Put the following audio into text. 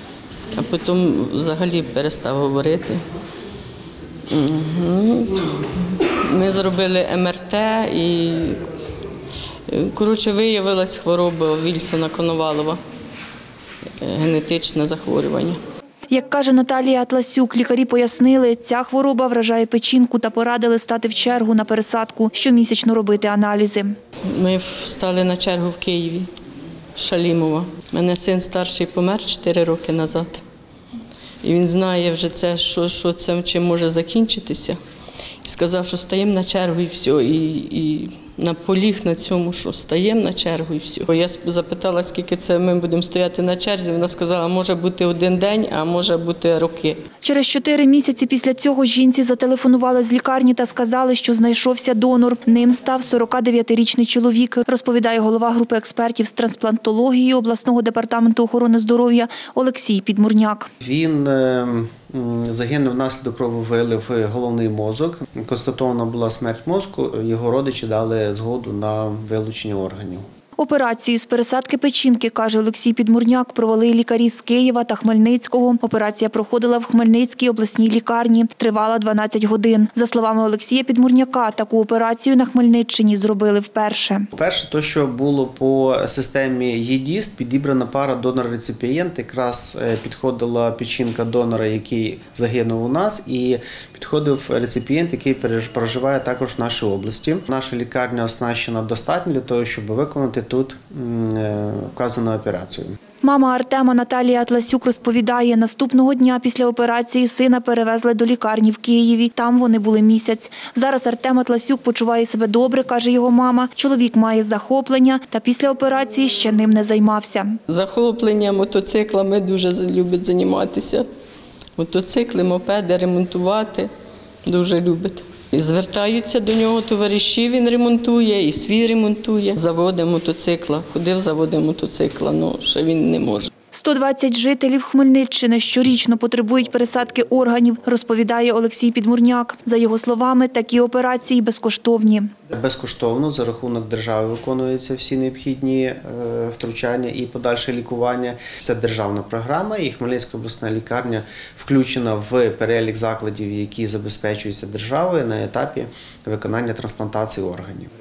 а потім взагалі перестав говорити. Ми зробили МРТ і, коротше, виявилась хвороба Вільсона Коновалова, е, генетичне захворювання. Як каже Наталія Атласюк, лікарі пояснили, ця хвороба вражає печінку та порадили стати в чергу на пересадку, щомісячно робити аналізи. Ми встали на чергу в Києві, Шалімова. У мене син старший помер 4 роки назад. І він знає вже це, що, що це чим може закінчитися. І сказав, що стаємо на чергу і все. І, і наполіг на цьому, що стаємо на чергу і все. Я запитала, скільки це ми будемо стояти на черзі. Вона сказала, може бути один день, а може бути роки. Через чотири місяці після цього жінці зателефонували з лікарні та сказали, що знайшовся донор. Ним став 49-річний чоловік, розповідає голова групи експертів з трансплантології обласного департаменту охорони здоров'я Олексій Підмурняк. Він е, загинув внаслідок крововилив в головний мозок. Констатована була смерть мозку. Його родичі дали згоду на вилучення органів. Операцію з пересадки печінки, каже Олексій Підмурняк, провели лікарі з Києва та Хмельницького. Операція проходила в Хмельницькій обласній лікарні. Тривала 12 годин. За словами Олексія Підмурняка, таку операцію на Хмельниччині зробили вперше. Перше, то що було по системі ЄДІСТ, підібрана пара донор-реципієнт. Якраз е, підходила печінка донора, який загинув у нас, і підходив реципієнт, який проживає також в нашій області. Наша лікарня оснащена достатньо для того, щоб виконати тут е, вказану операцію. Мама Артема Наталія Атласюк розповідає, наступного дня після операції сина перевезли до лікарні в Києві. Там вони були місяць. Зараз Артем Атласюк почуває себе добре, каже його мама. Чоловік має захоплення та після операції ще ним не займався. Захоплення мотоциклами дуже любить займатися. Мотоцикли, мопеди ремонтувати дуже любить. І звертаються до нього товариші, він ремонтує, і свій ремонтує. Заводи мотоцикла. Ходив, заводи мотоцикла, ну ще він не може. 120 жителів Хмельниччини щорічно потребують пересадки органів, розповідає Олексій Підмурняк. За його словами, такі операції безкоштовні. Безкоштовно за рахунок держави виконуються всі необхідні е, втручання і подальше лікування. Це державна програма, і Хмельницька обласна лікарня включена в перелік закладів, які забезпечуються державою на етапі виконання трансплантації органів.